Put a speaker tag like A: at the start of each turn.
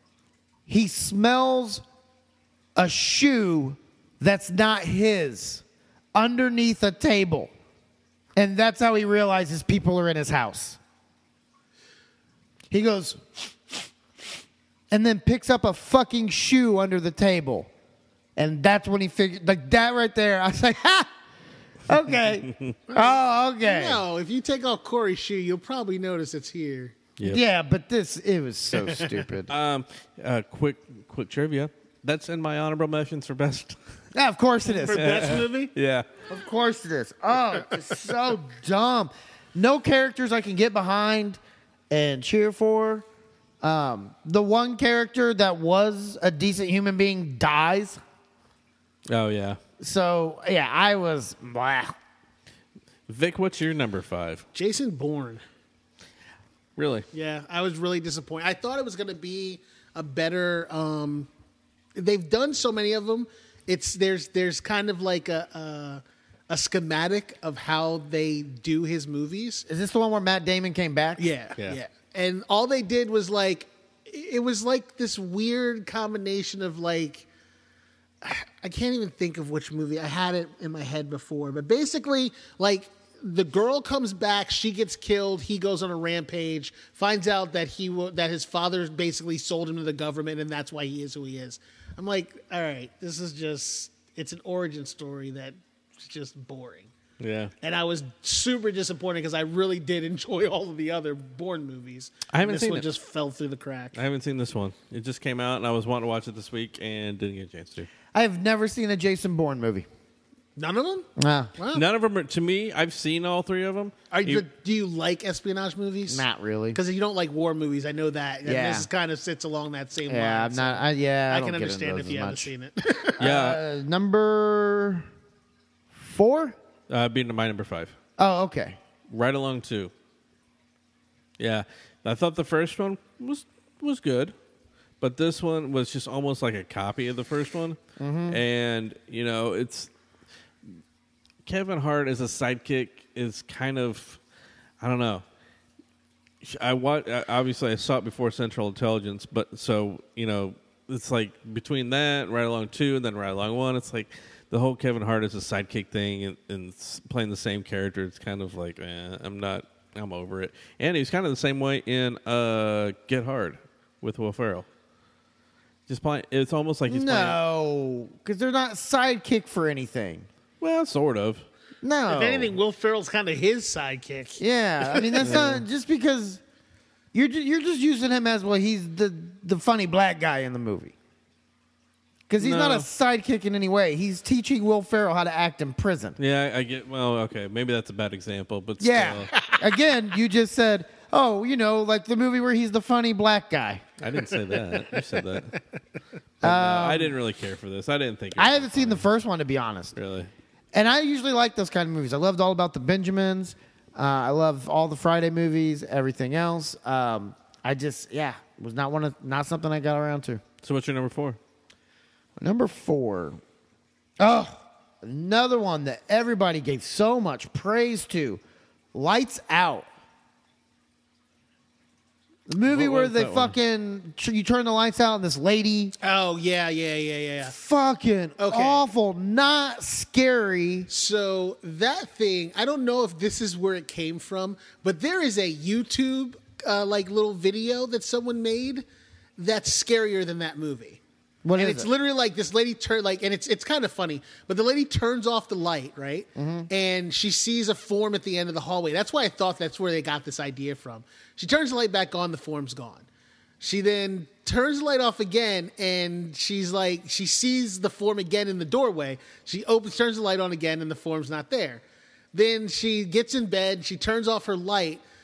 A: he smells a shoe that's not his underneath a table. And that's how he realizes people are in his house. He goes and then picks up a fucking shoe under the table. And that's when he figured, like that right there. I was like, ha! Okay. oh, okay.
B: No, if you take off Corey's shoe, you'll probably notice it's here.
A: Yeah, but this, it was so stupid.
C: Um, uh, quick quick trivia. That's in my honorable mentions for best.
A: yeah, of course it is.
B: Best movie?
C: yeah.
A: Of course it is. Oh, it's so dumb. No characters I can get behind and cheer for. Um, the one character that was a decent human being dies.
C: Oh yeah.
A: So yeah, I was. Blah.
C: Vic, what's your number five?
B: Jason Bourne.
C: Really?
B: Yeah, I was really disappointed. I thought it was going to be a better. Um, they've done so many of them. It's there's there's kind of like a a, a schematic of how they do his movies.
A: Is this the one where Matt Damon came back?
B: Yeah,
C: Yeah.
B: yeah. And all they did was like, it was like this weird combination of like, I can't even think of which movie. I had it in my head before, but basically, like, the girl comes back, she gets killed, he goes on a rampage, finds out that he will, that his father basically sold him to the government, and that's why he is who he is. I'm like, all right, this is just, it's an origin story that's just boring
C: Yeah.
B: and I was super disappointed because I really did enjoy all of the other Bourne movies.
C: I haven't
B: this
C: seen
B: one
C: it.
B: just fell through the crack.
C: I haven't seen this one. It just came out, and I was wanting to watch it this week and didn't get a chance to.
A: I have never seen a Jason Bourne movie. Ah.
B: None of them.
A: Nah,
B: Wow.
C: None of them are to me. I've seen all three of them.
B: Are you, do you like espionage movies?
A: not really.
B: because you don't like war movies. I know that. And
A: Yeah.
B: this is kind of sits along that same line.
A: Yeah, I'm
B: so
A: not. I, yeah, I,
B: I
A: don't
B: can
A: get into
B: understand
A: those
B: if
A: as
B: you haven't
A: much.
B: seen it.
C: yeah,
A: Uh, number four.
C: uh, being my number five,
A: Oh, okay.
C: right along two. Yeah, I thought the first one was was good, but this one was just almost like a copy of the first one, and you know it's Kevin Hart as a sidekick is kind of, I don't know. I wa- I- obviously I saw it before Central Intelligence, but so you know it's like between that right along two and then right along one, it's like the whole Kevin Hart is a sidekick thing and, and s- playing the same character. It's kind of like eh, I'm not, I'm over it. And he's kind of the same way in uh, Get Hard with Will Ferrell. Just playing. It's almost like he's playing.
A: No, because they're not sidekick for anything.
C: Well, sort of.
A: No.
B: If anything, Will Ferrell's kind of his sidekick.
A: Oh. Yeah, I mean that's not just because you're ju- you're just using him as well. He's the the funny black guy in the movie because he's not a
C: No.
A: sidekick in any way. He's teaching Will Ferrell how to act in prison.
C: Yeah, I, I get. Well, okay, maybe that's a bad example, but
A: Yeah.
C: still,
A: Again, you just said, oh, you know, like the movie where he's the funny black guy.
C: I didn't say that. You said that. But, no, I didn't really care for this. I didn't think. It
A: Um, I
C: was
A: haven't seen the first one to be honest.
C: really.
A: And I usually like those kind of movies. I loved all about the Benjamins. Uh, I love all the Friday movies, everything else. Um, I just, yeah, was not one of not something I got around to.
C: So what's your number four?
A: Number four. Oh, another one that everybody gave so much praise to. Lights Out. The movie
C: What
A: where
C: was
A: they
C: that one?
A: fucking tr- you turn the lights out and this lady
B: Oh yeah, yeah, yeah, yeah.
A: fucking
B: Okay.
A: awful, not scary.
B: So that thing, I don't know if this is where it came from, but there is a YouTube uh, like little video that someone made that's scarier than that movie.
A: What
B: and
A: is
B: it's
A: it?
B: literally like this lady turn like, and it's it's kind of funny, but the lady turns off the light, right?
A: Mm-hmm.
B: And she sees a form at the end of the hallway. That's why I thought that's where they got this idea from. She turns the light back on, the form's gone. She then turns the light off again, and she's like, she sees the form again in the doorway. She opens, turns the light on again, and the form's not there. Then she gets in bed, she turns off her light,